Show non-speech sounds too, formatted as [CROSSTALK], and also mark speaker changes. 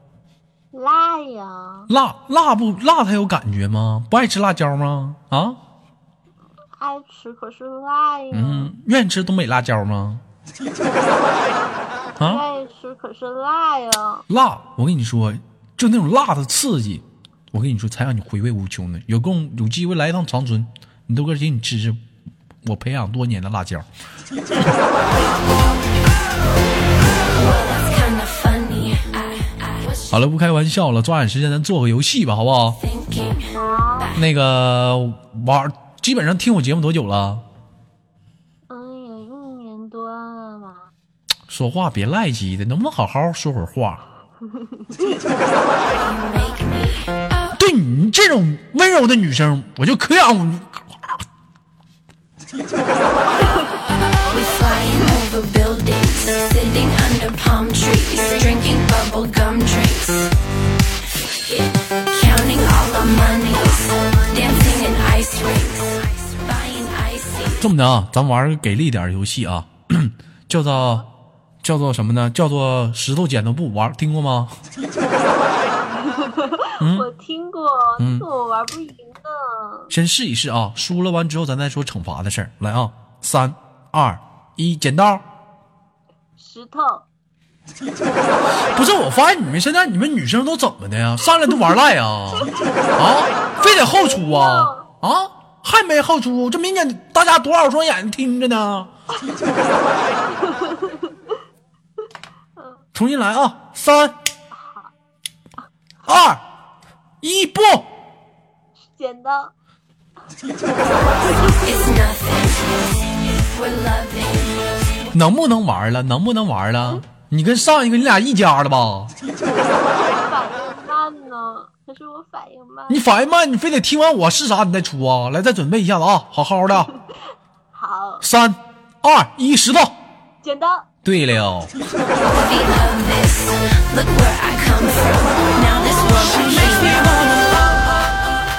Speaker 1: 辣呀，
Speaker 2: 辣辣不辣？它有感觉吗？不爱吃辣椒吗？啊？
Speaker 1: 爱吃可是辣呀，
Speaker 2: 嗯，愿意吃东北辣椒
Speaker 1: [LAUGHS]
Speaker 2: 吗？啊？
Speaker 1: 爱吃可是辣呀。
Speaker 2: 辣，我跟你说，就那种辣的刺激，我跟你说才让你回味无穷呢。有空有机会来一趟长春，你都哥请你吃吃我培养多年的辣椒。
Speaker 3: That's kinda funny. I, I was
Speaker 2: 好了，不开玩笑了，抓紧时间咱做个游戏吧，好不好？
Speaker 3: thinking.
Speaker 2: 那个玩，基本上听我节目多久了？
Speaker 1: 嗯，有一年多了吧。
Speaker 2: 说话别赖叽的，能不能好好说会儿话？对你这种温柔的女生，我就可想我
Speaker 3: We flying over buildings, sitting under palm trees, drinking bubble gum drinks. Yeah. Counting all our monies, dancing in ice rinks, buying icy.
Speaker 2: 这么的啊，咱玩个给力点儿游戏啊， [CLEARS THROAT] 叫做叫做什么呢？叫做石头剪刀布玩，听过吗？
Speaker 1: 我听过，但是我玩不赢呢。
Speaker 2: 先试一试啊，输了完之后咱再说惩罚的事儿。来啊，三二一，剪刀！
Speaker 1: 石头，
Speaker 2: 不是，我发现你们现在你们女生都怎么的呀？上来都玩赖啊啊，非得后出啊啊，还没后出，这明显大家多少双眼睛听着呢。重新来啊，三二一，不。
Speaker 1: 剪刀，
Speaker 3: It's nothing. We're loving.
Speaker 2: 能不能玩了？能不能玩了？你跟上一个你俩一家的吧？
Speaker 1: 反应慢呢。可是我反应慢。
Speaker 2: 你反应慢，你非得听完我是啥你再出啊？来，再准备一下子啊，好好的啊，
Speaker 1: [LAUGHS] 好，
Speaker 2: 三二一，石头。
Speaker 1: 剪刀，
Speaker 2: 对了，
Speaker 3: We love this. Look where I come from. Now this world makes me wanna.